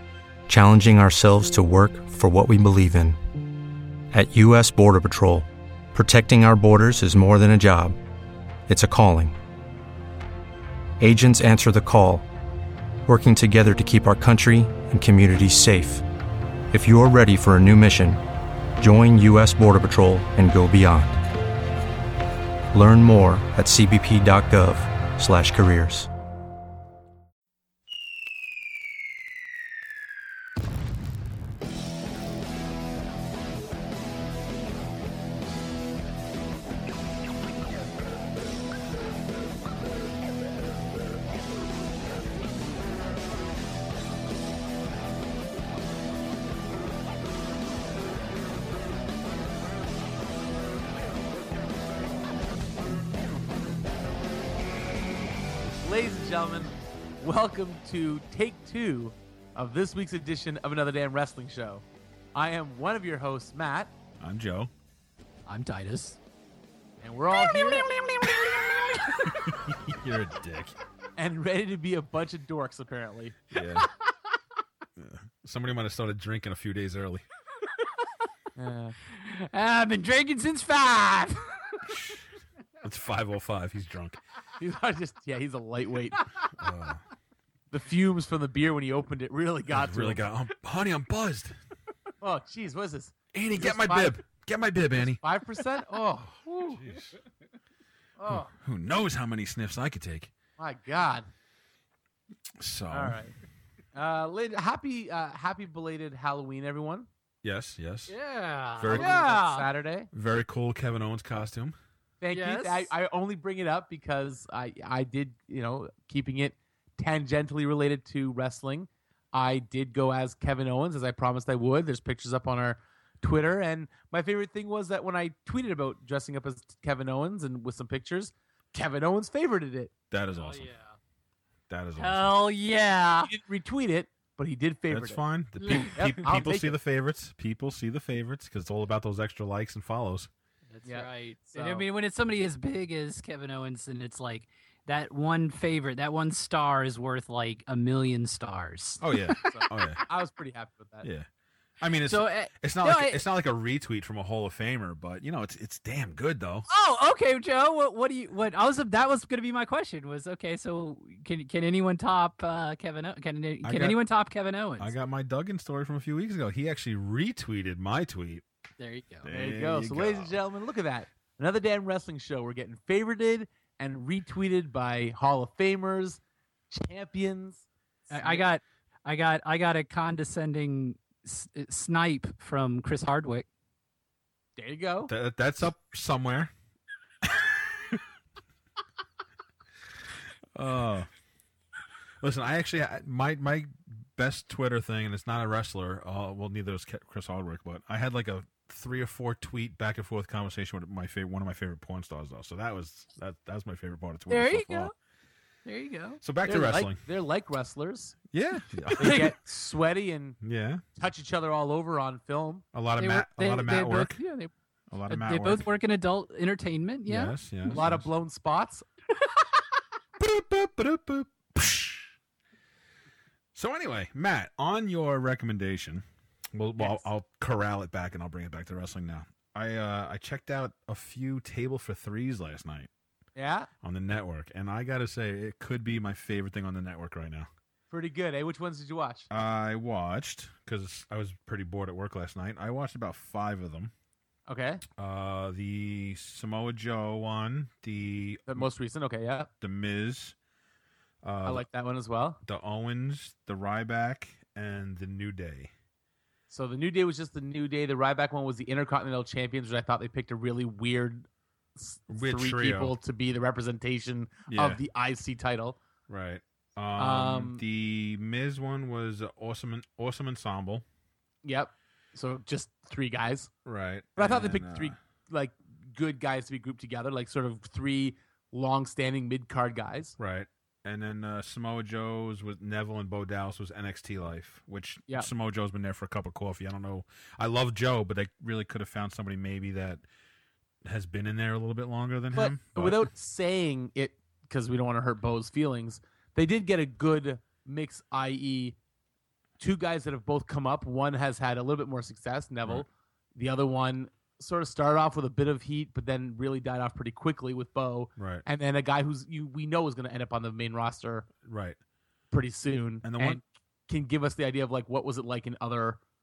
challenging ourselves to work for what we believe in. At U.S. Border Patrol, protecting our borders is more than a job, it's a calling. Agents answer the call, working together to keep our country and communities safe. If you're ready for a new mission, join U.S. Border Patrol and go beyond. Learn more at cbp.gov/careers. welcome to take two of this week's edition of Another Damn Wrestling Show. I am one of your hosts, Matt, I'm Joe. I'm Titus. and we're all here You're a dick. and ready to be a bunch of dorks, apparently. Yeah. Yeah. Somebody might have started drinking a few days early. Uh, I've been drinking since five. It's 5:05. He's drunk. he's not just, yeah, he's a lightweight. Uh, The fumes from the beer when he opened it really got to really him. got. Um, honey, I'm buzzed. Oh, jeez, what is this? Annie, Is get this my five- bib. Get my bib, Annie. Five percent? Oh, whew. Jeez. oh, Who knows how many sniffs I could take? my God. So. All right. Uh, late, happy, uh, happy belated Halloween, everyone. Yes, yes. Yeah. Very- Halloween is on yeah. Saturday. Very cool Kevin Owens costume. Thank Yes. you. I, I only bring it up because I, I did, you know, keeping it tangentially related to wrestling. I did go as Kevin Owens as I promised I would. There's pictures up on our Twitter, and my favorite thing was that when I tweeted about dressing up as Kevin Owens and with some pictures, Kevin Owens favorited it. That is awesome. That is awesome. Hell yeah. He didn't retweet it, but he did favorite That's it. fine. The Yep, pe- pe- people see it. the favorites. People see the favorites because it's all about those extra likes and follows. That's Yeah. right. So- And I mean, when it's somebody as big as Kevin Owens, and it's like that one favorite, that one star is worth like a million stars. Oh yeah. So Oh yeah. I was pretty happy with that. Yeah. I mean, it's so, uh, it's not no, like I- it's not like a retweet from a Hall of Famer, but you know, it's it's damn good though. oh, okay, Joe. What, what do you? What I was that was going to be my question. Was okay. So can can anyone top uh, Kevin? O- Can can got- anyone top Kevin Owens? I got my Duggan story from a few weeks ago. He actually retweeted my tweet. there you go. There you go. you so, ladies and gentlemen, look at that. Another damn wrestling show. We're getting favorited and retweeted by Hall of Famers, champions. I, I got, I got, I got a condescending s- uh, snipe from Chris Hardwick. There you go. That, that's up somewhere. Oh, listen, I actually my my best Twitter thing, and it's not a wrestler. Uh, well, neither is Chris Hardwick, but I had like a three or four tweet back and forth conversation with my favorite one of my favorite porn stars though. So that was that that was my favorite part of Twitter. There so you far. go. There you go. So back They're to like- wrestling. they're like wrestlers. yeah, They get sweaty and yeah. touch each other all over on film. A lot of They mat, work- they- a lot of they mat both- work. yeah, they, A lot uh, of mat they work. both work in adult entertainment. Yeah. Yes, yes. A lot of blown spots. So anyway, Matt, on your recommendation, well, well Yes. I'll, I'll corral it back and I'll bring it back to wrestling now. I uh, I checked out a few Table for Threes last night Yeah, on the network, and I gotta say it could be my favorite thing on the network right now. pretty good. Hey, which ones did you watch? I watched because I was pretty bored at work last night. I watched about five of them. Okay, Uh, the Samoa Joe one, the the most recent. Okay, yeah, the Miz, uh, I like that one as well. the Owens, the Ryback, and the New Day. So the New Day was just the New Day. The Ryback one was the Intercontinental Champions, which I thought they picked a really weird, Weird three trio. people to be the representation Yeah, of the IC title. right. Um, Um, the Miz one was awesome, awesome ensemble. Yep. So just three guys. Right. But I thought they And, picked three uh, like good guys to be grouped together, like sort of three long-standing mid-card guys. Right. And then uh, Samoa Joe's with Neville and Bo Dallas was NXT Life, which Yeah. Samoa Joe's been there for a cup of coffee. I don't know. I love Joe, but they really could have found somebody maybe that has been in there a little bit longer than But him. but- without saying it, because we don't want to hurt Bo's feelings, they did get a good mix, i.e., two guys that have both come up. One has had a little bit more success, Neville. Right. The other one sort of started off with a bit of heat, but then really died off pretty quickly with Bo. Right. And then a guy who's you we know is going to end up on the main roster Right. pretty soon, And the one- can give us the idea of like what was it like in other